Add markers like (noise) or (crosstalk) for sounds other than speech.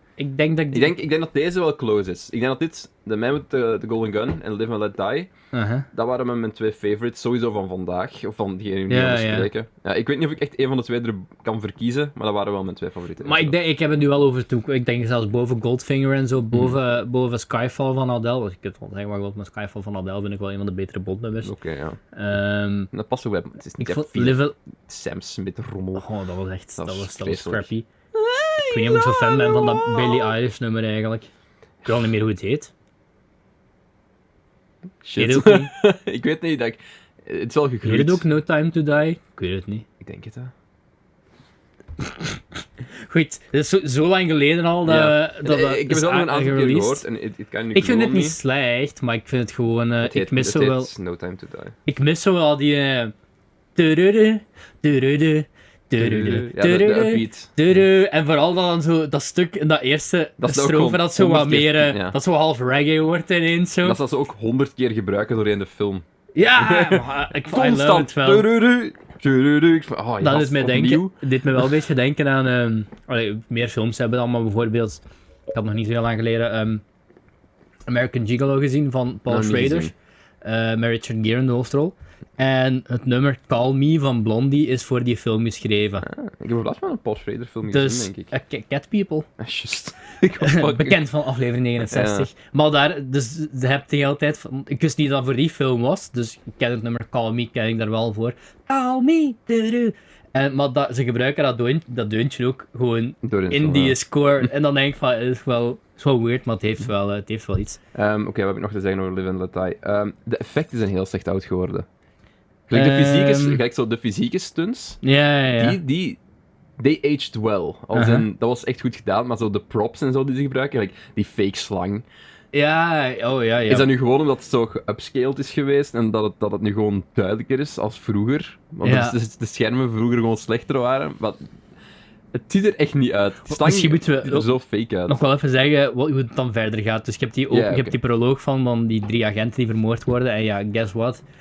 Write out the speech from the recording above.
Ik denk dat ik... Ik denk, ik denk dat deze wel close is. Ik denk dat dit, The Man with the, the Golden Gun en Live and Let Die, Uh-huh. dat waren mijn- mijn twee favorites sowieso van vandaag. Of van diegene die we Ja, gaan ja. bespreken. Ja, ik weet niet of ik echt één van de twee er kan verkiezen, maar dat waren wel mijn twee favorieten. Maar ik, denk, ik heb het nu wel over toe. Ik denk zelfs boven Goldfinger en Hmm. zo, boven, boven Skyfall van Adele. Dus ik kan het wel zeggen, maar ik wil- maar Skyfall van Adele vind ik wel een van de betere Bondnummers. Oké, ja. Ehm, En dat past ook bij... Het is niet ik echt vond veel Live and- Sam Smith rommel. Oh, dat was echt... Dat Dat, was was, dat was vreselijk. crappy. Ik weet niet of ik zo fan ben van dat Billie Eilish nummer eigenlijk. Ik weet al niet meer hoe het heet. Shit. Weet het (laughs) ik weet niet dat ik... Het is wel Heet het gegroeid. ook No Time To Die? Ik weet het niet. Ik denk het, hè. Goed, het is zo, zo lang geleden al dat... Ja. eh, dat, dat ik heb is het al nog een aantal keer gereleased. gehoord en het, het kan nu Ik vind gewoon het niet slecht, maar ik vind het gewoon... eh, Het heet- ik mis het zo wel... heet No Time To Die. Ik mis zo wel die. eh, tururu, tururu, tururu, Ja, de, de tururu, upbeat. tururu. En vooral dan zo dat stuk in dat eerste Dat is ook strofe gewoon dat zo wat 100 keer, meer. eh, ja. Dat zo half reggae wordt ineens zo. Dat zal ze ook honderd keer gebruiken doorheen de film. (laughs) Ja, maar ik I love Constant. het wel. Tururu, tururu. Ik van, Oh, Dat jas, doet mij denken, opnieuw. dit me wel een beetje denken aan. ehm, allee, meer films hebben dan, maar bijvoorbeeld. Ik had nog niet zo heel lang geleden. ehm, American Gigolo gezien van Paul Nog niet Schrader. gezien. eh met Richard Gere in de hoofdrol. En het nummer Call Me van Blondie is voor die film geschreven. Ik heb laatst wel een Paul Schrader film Dus gezien, denk ik. eh, Ca- Cat People, Ah, Just. (laughs) (laughs) ik was fucking- (clears throat) bekend van aflevering 69. Maar daar, dus je hebt de hele tijd. van- Ik wist niet dat het voor die film was, dus ik ken het nummer Call Me, ken ik daar wel voor. Call Me, tudu. En, maar dat, ze gebruiken dat, deunt, dat deuntje ook gewoon Door in de in film, die ja. (laughs) score. En dan denk ik van, het is wel, het is wel weird, maar het heeft wel, eh, het heeft wel iets. Ehm, Oké, wat heb ik nog te zeggen over Live and Let Die? Ehm, de effecten zijn heel slecht oud geworden. Gelijk de fysieke, Ehm. gelijk zo de fysieke stunts, Ja, ja, Uh-huh. ja. die, die, they aged well. Als Aha. in, dat was echt goed gedaan, maar zo de props en zo die ze gebruiken, like die fake slang. Ja, oh ja, ja. Is dat nu gewoon omdat het zo geupscaled is geweest en dat het, dat het nu gewoon duidelijker is als vroeger? Want Ja. de, de- de schermen vroeger gewoon slechter waren, maar het ziet er echt niet uit. De slang Misschien moeten we- ziet er zo fake uit. nog wel even zeggen wat, hoe het dan verder gaat. Dus je hebt die, open, Ja, je oké. hebt die proloog van, van die drie agenten die vermoord worden. En ja, guess what?